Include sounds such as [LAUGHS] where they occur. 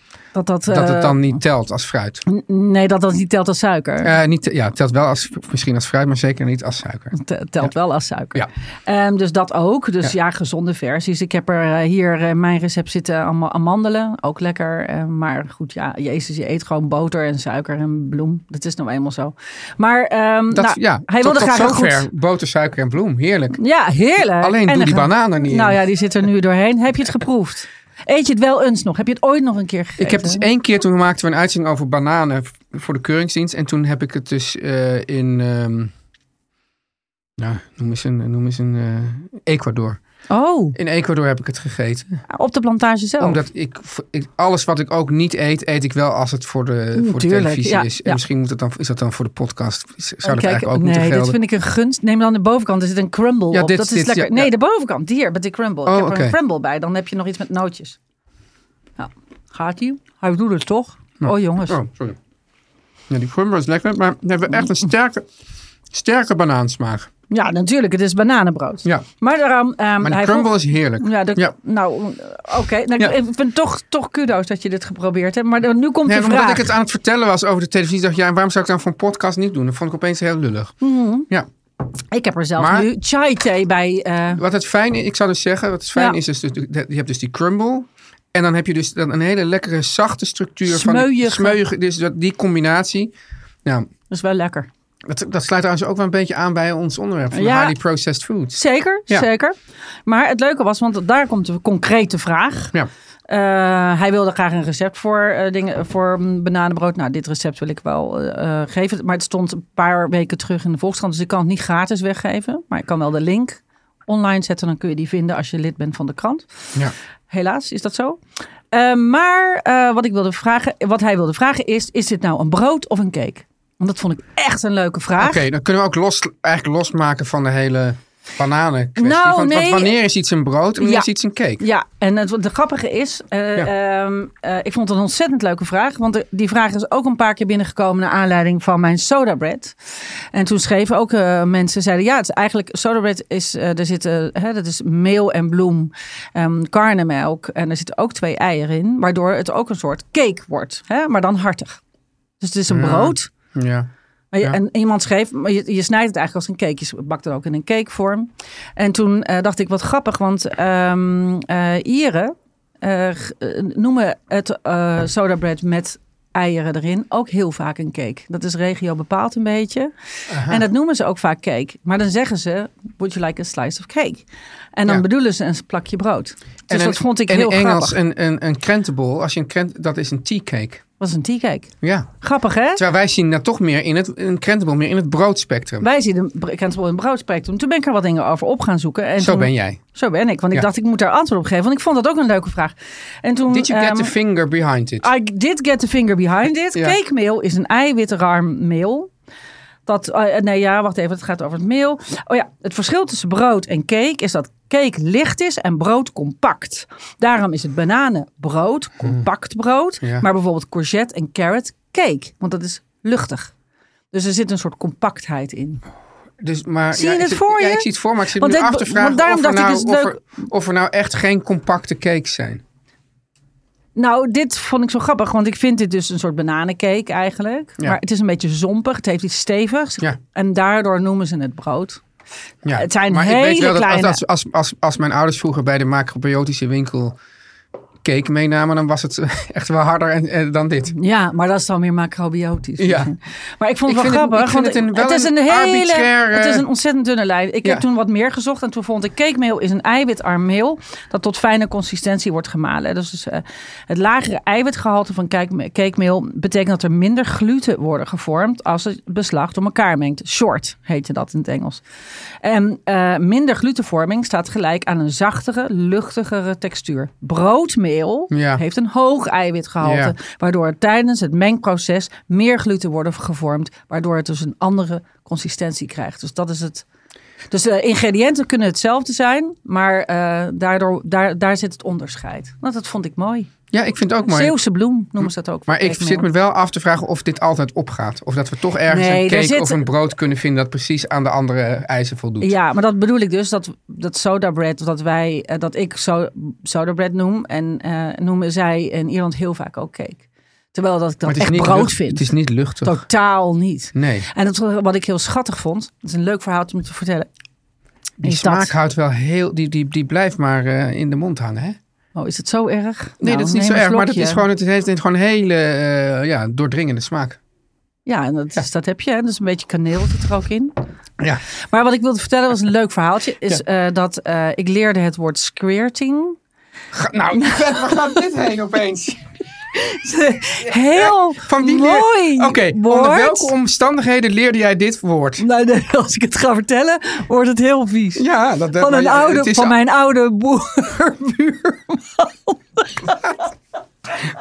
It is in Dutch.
Dat, dat, dat eh, het dan niet telt als fruit. N- Nee, dat dat niet telt als suiker. Eh, niet, ja, het telt wel als, misschien als fruit, maar zeker niet als suiker. Het, eh, telt wel als suiker. Ja. Ehm, dus dat ook. Dus ja, gezonde versies. Ik heb er eh, hier eh, in mijn recept zitten allemaal amandelen. Ook lekker. Eh, maar goed, ja, Jezus, je eet gewoon boter en suiker en bloem. Dat is nou eenmaal zo. Maar ehm, Dat, nou, ja, hij tot, wilde tot graag een zover. goed... Boter, suiker en bloem. Heerlijk. Ja, heerlijk. Alleen En doe een die ge- banaan er niet Nou in. ja, die zit er nu doorheen. Heb je het geproefd? Eet je het wel eens nog? Heb je het ooit nog een keer gegeten? Ik heb dus één keer, toen maakten we een uitzending over bananen v- voor de keuringsdienst. En toen heb ik het dus eh, in, ehm, nou, noem eens een, noem eens een eh, Ecuador. Oh, In Ecuador heb ik het gegeten. op de plantage zelf. Omdat ik, ik, alles wat ik ook niet eet, eet ik wel als het voor de, voor de Mm, tuurlijk, televisie ja, is. En ja. Oh, misschien moet het dan, is dat dan voor de podcast. Zou dat Kijk, eigenlijk ook nee, moeten dit gelden? vind ik een gunst. Neem dan de bovenkant. Er zit een crumble Ja, op. dit- dat is dit, lekker. ja, nee, ja. de bovenkant. Hier, met die crumble. Oh, ik heb er oké. een crumble bij. Dan heb je nog iets met nootjes. Gaat hij? Hij doet het toch? Oh jongens. Oh, sorry. Ja, die vorm was lekker, maar we hebben echt een Mm. sterke, sterke banaansmaak. Ja, natuurlijk. Het is bananenbrood. Ja, Maar daarom... ehm, maar de hij crumble vroeg- is heerlijk. Ja, dat- Ja. nou, oké. Nou, Ja. Ik vind toch, toch kudo's dat je dit geprobeerd hebt. Maar dan- nu komt Nee, de omdat vraag. ik het aan het vertellen was over de televisie, dacht ik, ja, waarom zou ik dan voor een podcast niet doen? Dat vond ik opeens heel lullig. Mm. Ja, Ik heb er zelf Maar- nu chai thee bij. eh, wat het fijn is, ik zou dus zeggen, wat het fijn Ja. is, is dus, de- de- je hebt dus die crumble. En dan heb je dus dan een hele lekkere zachte structuur van die Smeuïge. smeuïge, dus dat, die combinatie. Nou, dat is wel lekker. dat, dat sluit trouwens ook wel een beetje aan bij ons onderwerp van Ja. highly processed foods. Zeker, Ja. zeker. Maar het leuke was, want daar komt de concrete vraag. Ja. Eh, hij wilde graag een recept voor, eh, dingen, voor mm, bananenbrood. Nou, dit recept wil ik wel eh, eh, geven. Maar het stond een paar weken terug in de Volkskrant. Dus ik kan het niet gratis weggeven. Maar ik kan wel de link online zetten. Dan kun je die vinden als je lid bent van de krant. Ja. Helaas is dat zo. Eh, maar eh, wat, ik wilde vragen, wat hij wilde vragen is, is dit nou een brood of een cake? Want dat vond ik echt een leuke vraag. Oké, dan kunnen we ook los, eigenlijk losmaken van de hele bananen kwestie. Nou, want, want nee. wanneer is iets een brood en wanneer Ja. is iets een cake? Ja, en het, de grappige is, eh, ehm, eh, ik vond het een ontzettend leuke vraag. Want er- die vraag is ook een paar keer binnengekomen naar aanleiding van mijn soda bread. En toen schreven ook eh, mensen, zeiden ja, het is eigenlijk, soda bread is, eh, er zitten, hè, dat is meel en bloem, ehm karnemelk. En er zitten ook twee eieren in, waardoor het ook een soort cake wordt. Hè, maar dan hartig. Dus het is een brood. Ja. Maar je- Ja. En iemand schreef, maar je, je snijdt het eigenlijk als een cake. Je bakt het ook in een cakevorm. En toen eh, dacht ik, wat grappig, want ehm, eh, Ieren eh, g- eh, noemen het eh soda bread met eieren erin ook heel vaak een cake. Dat is regio bepaald een beetje. En dat noemen ze ook vaak cake. Maar dan zeggen ze, would you like a slice of cake? En dan Ja. bedoelen ze een plakje brood. Dus dat vond ik en heel in Engels grappig. een, een, een krentenbol, als je een krent, dat is een tea cake. was een tea cake. Ja. Grappig hè? Terwijl wij zien dat toch meer in het, een krentenbol, meer in het broodspectrum. Wij zien de br- krentenbol in broodspectrum. Toen ben ik er wat dingen over op gaan zoeken. En Zo toen- Mm, ben jij. Zo ben ik, want ik Ja. dacht ik moet daar antwoord op geven. Want ik vond dat ook een leuke vraag. En toen, Did you get ehm, the finger behind it? I did get the finger behind it. [LAUGHS] Ja. Cakemeel is een eiwitarm meel. Dat, eh, nee, ja, wacht even, het gaat over het meel. Oh ja, het verschil tussen brood en cake is dat cake licht is en brood compact. Daarom is het bananenbrood compact brood. Hmm. Ja. Maar bijvoorbeeld courgette en carrot cake, want dat is luchtig. Dus er zit een soort compactheid in. Dus, maar, Zie je ik het zit- voor Ja, je? ik zie het voor, maar ik zit Want nu dit- af te vragen want daarom of, er dacht ik, nou, is het of, er, of er nou echt geen compacte cakes zijn. Nou, dit vond ik zo grappig, want ik vind dit dus een soort bananencake eigenlijk. Ja. Maar het is een beetje zompig, het heeft iets stevigs. Ja. En daardoor noemen ze het brood. Ja, Het zijn maar ik weet hele wel dat als- kleine- als, als, als, als mijn ouders vroeger bij de macrobiotische winkel cake meenamen, dan was het [LAUGHS] echt wel harder en, en dan dit. Ja, maar dat is dan meer macrobiotisch. Ja. [LAUGHS] Maar ik vond Ik het wel vind het- grappig, ik vind want het een- wel is een een hele, arbitraire- het is een ontzettend dunne lijn. Ik Ja. heb toen wat meer gezocht en toen vond ik cakemeel is een eiwitarm meel dat tot fijne consistentie wordt gemalen. Dus, dus, eh, het lagere eiwitgehalte van cake- cakemeel betekent dat er minder gluten worden gevormd als het beslag door elkaar mengt. Short heette dat in het Engels. En eh, minder glutenvorming staat gelijk aan een zachtere, luchtigere textuur. Broodmeel Ja. heeft een hoog eiwitgehalte, Ja. waardoor er tijdens het mengproces meer gluten worden gevormd, waardoor het dus een andere consistentie krijgt. Dus dat is het. Dus de ingrediënten kunnen hetzelfde zijn, maar eh, daardoor, daar, daar zit het onderscheid. Nou, dat vond ik mooi. Ja, ik vind het ook mooi. Zeeuwse bloem noemen ze dat ook. Maar ik Kijk, zit me Mel. wel af te vragen of dit altijd opgaat. Of dat we toch ergens Nee, een daar cake zit- of een brood kunnen vinden dat precies aan de andere eisen voldoet. Ja, maar dat bedoel ik dus, dat, dat soda bread, dat, wij, eh, dat ik so, soda bread noem. En eh, noemen zij in Ierland heel vaak ook cake. Terwijl dat Maar ik dat het is echt niet brood lucht- vind. Het is niet luchtig. Totaal niet. Nee. En dat, wat ik heel schattig vond, dat is een leuk verhaal om te vertellen. Die is smaak dat- houdt wel heel... Die, die, die blijft maar eh, in de mond hangen, hè? Oh, is het zo erg? Nee, Nou, dat is niet neem zo een erg. Maar dat slokje. is gewoon, het heeft gewoon een hele eh, ja, doordringende smaak. Ja, en dat, is- dat heb je. hè. Dus een beetje kaneel zit er ook in. Ja. Maar wat ik wilde vertellen was een leuk verhaaltje. Is eh, dat eh, ik leerde het woord squirting. Ga- nou, waar gaat dit heen opeens? [LAUGHS] Heel [LAUGHS] Van die leer- mooi Oké, woord. onder welke omstandigheden leerde jij dit woord? Nou, nee, [LAUGHS] als ik het ga vertellen, wordt het heel vies. Ja, dat, dat- van een maar het oude, is van al- mijn oude boerbuurman.